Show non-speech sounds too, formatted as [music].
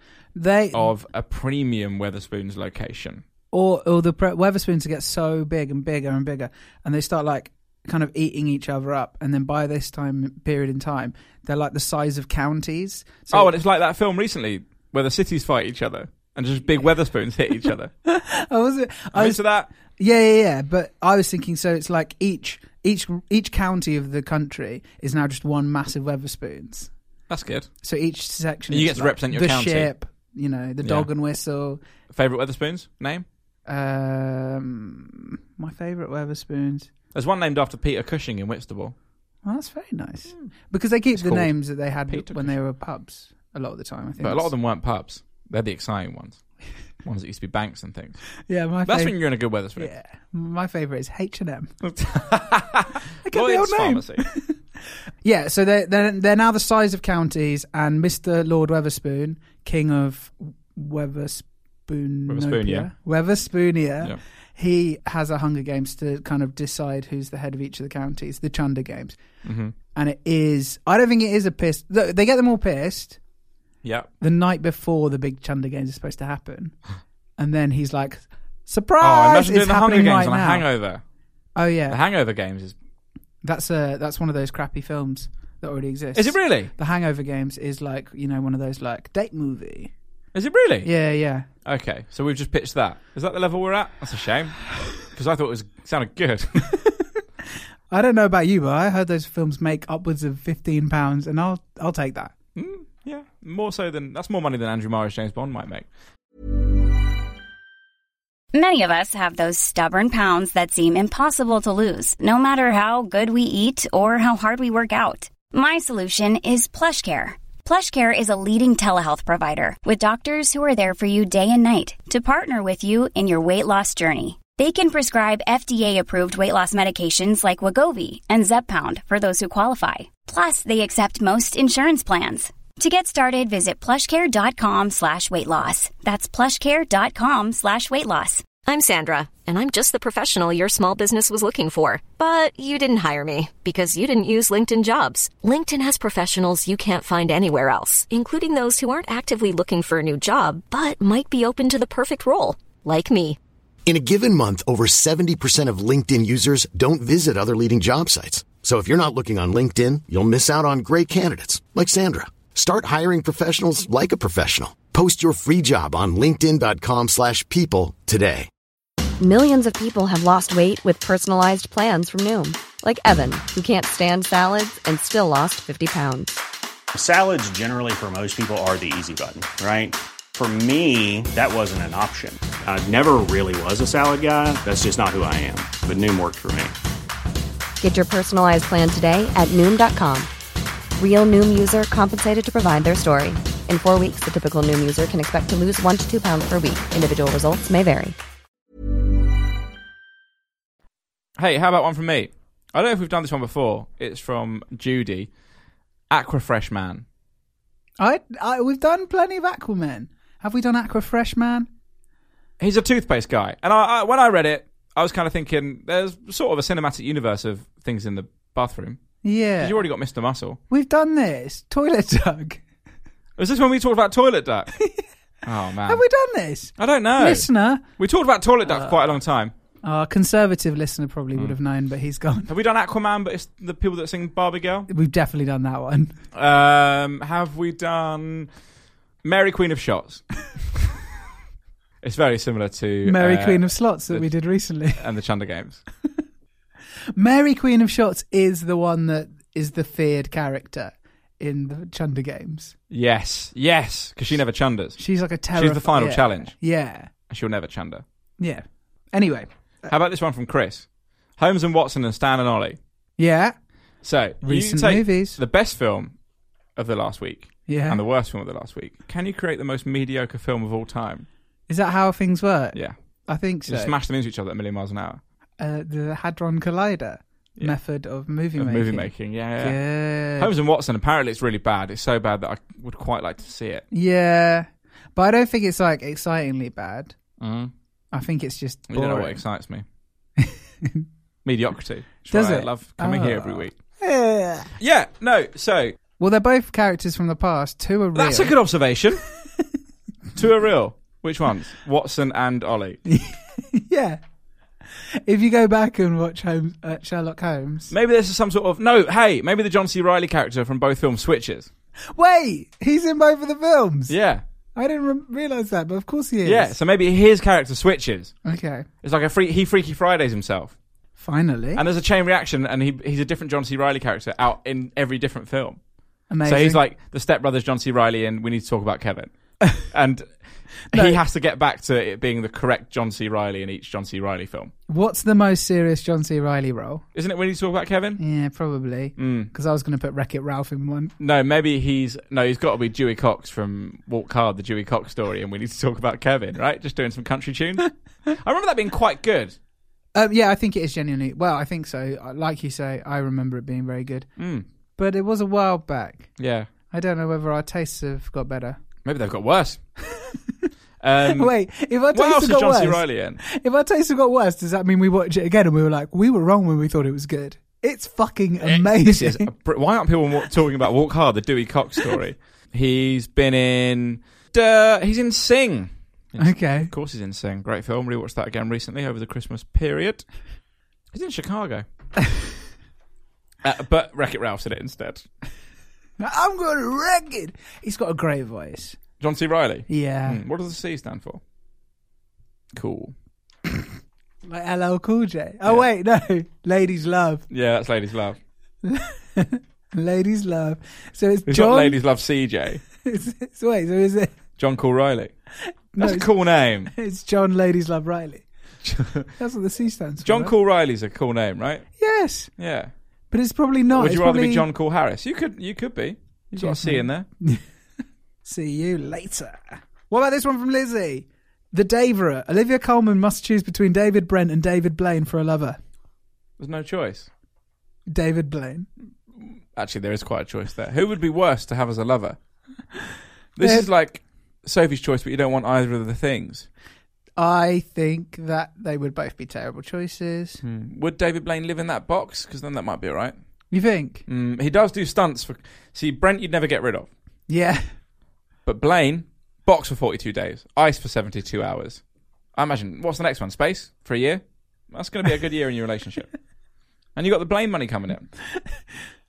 They of a premium Weatherspoons location. or or the pre- Weatherspoons get so big and bigger and bigger, and they start like kind of eating each other up, and then by this time period in time, they're like the size of counties. So oh, and it's like that film recently where the cities fight each other and just big Weatherspoons hit each [laughs] other. [laughs] I was, I I'm was into that. yeah, yeah, yeah. But I was thinking, so it's like each each each county of the country is now just one massive Weatherspoons. That's good. So each section, You is get to like represent your the county. ship, you know, the dog Yeah. and whistle. Favorite Weatherspoons name? Um, my favorite Weatherspoons. There's one named after Peter Cushing in Whitstable. Well, that's very nice because they keep the Hmm. called names that they had Peter when they were pubs a lot of the time. I think, But a lot of them weren't pubs. They're the exciting [laughs] ones. ones that used to be banks and things. Yeah, my That's when favorite. you're in a good Weatherspoon. Yeah, [laughs] my favorite is H [laughs] and M. Lloyd's old name. Pharmacy. [laughs] Yeah, so they're, they're they're now the size of counties, and Mister Lord Weatherspoon, King of Weatherspoon, Weatherspoon, Weatherspoon, Yeah. He has a Hunger Games to kind of decide who's the head of each of the counties, the Chunder Games, Mm-hmm. and it is. I don't think it is a piss. Look, they get them all pissed. yeah. the night before the big Chunder games is supposed [laughs] to happen, and then he's like, Oh, "Surprise! imagine it's doing the Hunger happening Games right on a now." hangover. Oh The yeah, Hangover Games is. that's a that's one of those crappy films that already exists. Is it really? The Hangover Games is like you know one of those like date movie. Is it really? Yeah, yeah. Okay, so we've just pitched that. Is that the level we're at? That's a shame. Because I thought it was sounded good. [laughs] I don't know about you, but I heard those films make upwards of fifteen pounds, and I'll I'll take that. Hmm, yeah, more so than. That's more money than Andrew Morris James Bond might make. Many of us have those stubborn pounds that seem impossible to lose, no matter how good we eat or how hard we work out. My solution is PlushCare. PlushCare is a leading telehealth provider with doctors who are there for you day and night to partner with you in your weight loss journey. They can prescribe FDA-approved weight loss medications like Wagovi and Zepbound for those who qualify. Plus, they accept most insurance plans. To get started, visit plushcare.com slash weight loss. That's plushcare.com slash weight loss. I'm Sandra, and I'm just the professional your small business was looking for. But you didn't hire me because you didn't use LinkedIn jobs. LinkedIn has professionals you can't find anywhere else, including those who aren't actively looking for a new job but might be open to the perfect role, like me. In a given month, over 70% of LinkedIn users don't visit other leading job sites. So if you're not looking on LinkedIn, you'll miss out on great candidates like Sandra. Start hiring professionals like a professional. Post your free job on linkedin.com/people slash people today. Millions of people have lost weight with personalized plans from Noom, like Evan, who can't stand salads and still lost 50 pounds. Salads, generally, for most people, are the easy button, right? For me, that wasn't an option. I never really was a salad guy. That's just not who I am. But Noom worked for me. Get your personalized plan today at Noom.com. Real Noom user compensated to provide their story. In four weeks, the typical Noom user can expect to lose one to two pounds per week. Individual results may vary. Hey, how about one from me? I don't know if we've done this one before. It's from Judy, Aquafresh Man. I, I we've done plenty of Aquaman. Have we done Aqua Fresh Man? He's a toothpaste guy, and I, I when I read it, I was kind of thinking there's sort of a cinematic universe of things in the bathroom. Yeah, 'Cause you already got Mr. Muscle. we've done this toilet [laughs] tug. Was this when we talked about toilet [laughs] duck? oh man, Have we done this, I don't know. listener? We talked about toilet duck for quite a Uh. long time. Our conservative listener probably Mm. would have known, but he's gone. [laughs] Have we done Aquaman? But it's the people that sing Barbie Girl. We've definitely done that one. Um, have we done Mary Queen of [laughs] Shots? it's very similar to Mary uh, Queen of Slots that the- we did recently. and the Chunder Games. Mary Queen of Shots is the one that is the feared character in the Chunder Games. Yes, yes, because she never chunders. She's like a terror. She's the final yeah. challenge. Yeah. She'll never chunder. Yeah. Anyway. How about this one from Chris? Holmes and Watson and Stan and Ollie. Yeah. So you Recent take movies. the best film of the last week Yeah. and the worst film of the last week. Can you create the most mediocre film of all time? Is that how things work? Yeah, I think you Uh, so. just smash them into each other at a million miles an hour. uh, the Hadron Collider Yeah. method of movie Of making. movie making, yeah, yeah. Yeah. Holmes and Watson. Apparently, it's really bad. It's so bad that I would quite like to see it. Yeah. But I don't think it's like excitingly bad. Mm. I think it's just You don't know what boring. excites [laughs] me. Mediocrity. Which is Does why I it? love coming here every Oh. week. Yeah. Yeah, no. So Well, they're both characters from the past. Two are real. that's a good [laughs] observation. Two are real. Which ones? Watson and [laughs] Ollie. yeah. If you go back and watch Holmes, uh, Sherlock Holmes, Maybe this is some sort of no. Hey, maybe the John C. Riley character from both films [laughs] switches. wait, he's in both of the films. Yeah, I didn't re- realize that, but of course he is. yeah. So maybe his character switches. Okay. It's like a free, he Freaky Fridays himself, Finally. and there's a chain reaction, and he he's a different John C. Riley character out in every different film. Amazing. So he's like the Step Brothers John C. Riley, and we need to talk about [laughs] Kevin. and he has to get back to it being the correct John C. Riley in each John C. Riley film. what's the most serious John C. Riley role? Isn't it? We need to talk about Kevin. Yeah, probably. Mm. Because I was going to put Wreck It Ralph in one. No, maybe he's no. He's got to be Dewey Cox from Walk Hard, the Dewey Cox story, and we need to talk about Kevin, right? Just doing some country [laughs] tunes. I remember that being quite good. Um, yeah, I think it is genuinely. Well, I think so. Uh, Like you say, I remember it being very good. Mm. But it was a while back. Yeah, I don't know whether our tastes have got better. maybe they've got [laughs] worse. um, Wait, if our what tastes else have is got John worse, C. Riley in? if our tastes have got worse, does that mean we watch it again and we were like, we were wrong when we thought it was good? It's fucking amazing. This is a br- why aren't people more talking about Walk Hard, the Dewey Cox [laughs] story? He's been in. Duh, he's in Sing. okay. Of course, he's in Sing. Great film. Rewatched that again recently over the Christmas period. He's in [laughs] Chicago. uh, but Wreck It Ralph did it instead. I'm going to wreck it. He's got a great voice. John C. Riley. Yeah. Hmm, what does the C stand for? Cool. Like LL Cool J. Oh, wait, no. Ladies Love. [laughs] Yeah, that's Ladies Love. Ladies Love. So it's It's John. not Ladies Love CJ. [laughs] It's, it's, wait, so is it? John Cool Riley. [laughs] No, That's a it's- cool name. It's John Ladies [laughs] Love Riley. That's what the C stands for. John right? Cool Riley's a cool name, right? Yes, Yeah. but it's probably not. Would Oh, it's you rather probably be John Call Harris? You could. You could be. You've got a Cheers, C mate. in there. See you later. What about this one from Lizzie? The Daverer. Olivia Coleman must choose between David Brent and David Blaine for a lover. There's no choice. David Blaine. Actually, there is quite a choice there. Who would be worse to have as a [laughs] lover? This is Uh, like Sophie's choice, but you don't want either of the things. I think that they would both be terrible choices. Would David Blaine live in that box? Because then that might be all right. You think? Mm, he does do stunts for. See, Brent, you'd never get rid of, Yeah. but Blaine, box for 42 days, ice for 72 hours. I imagine. What's the next one? Space for a year. That's going to be a good year in your [laughs] relationship. And you got the Blaine money coming in.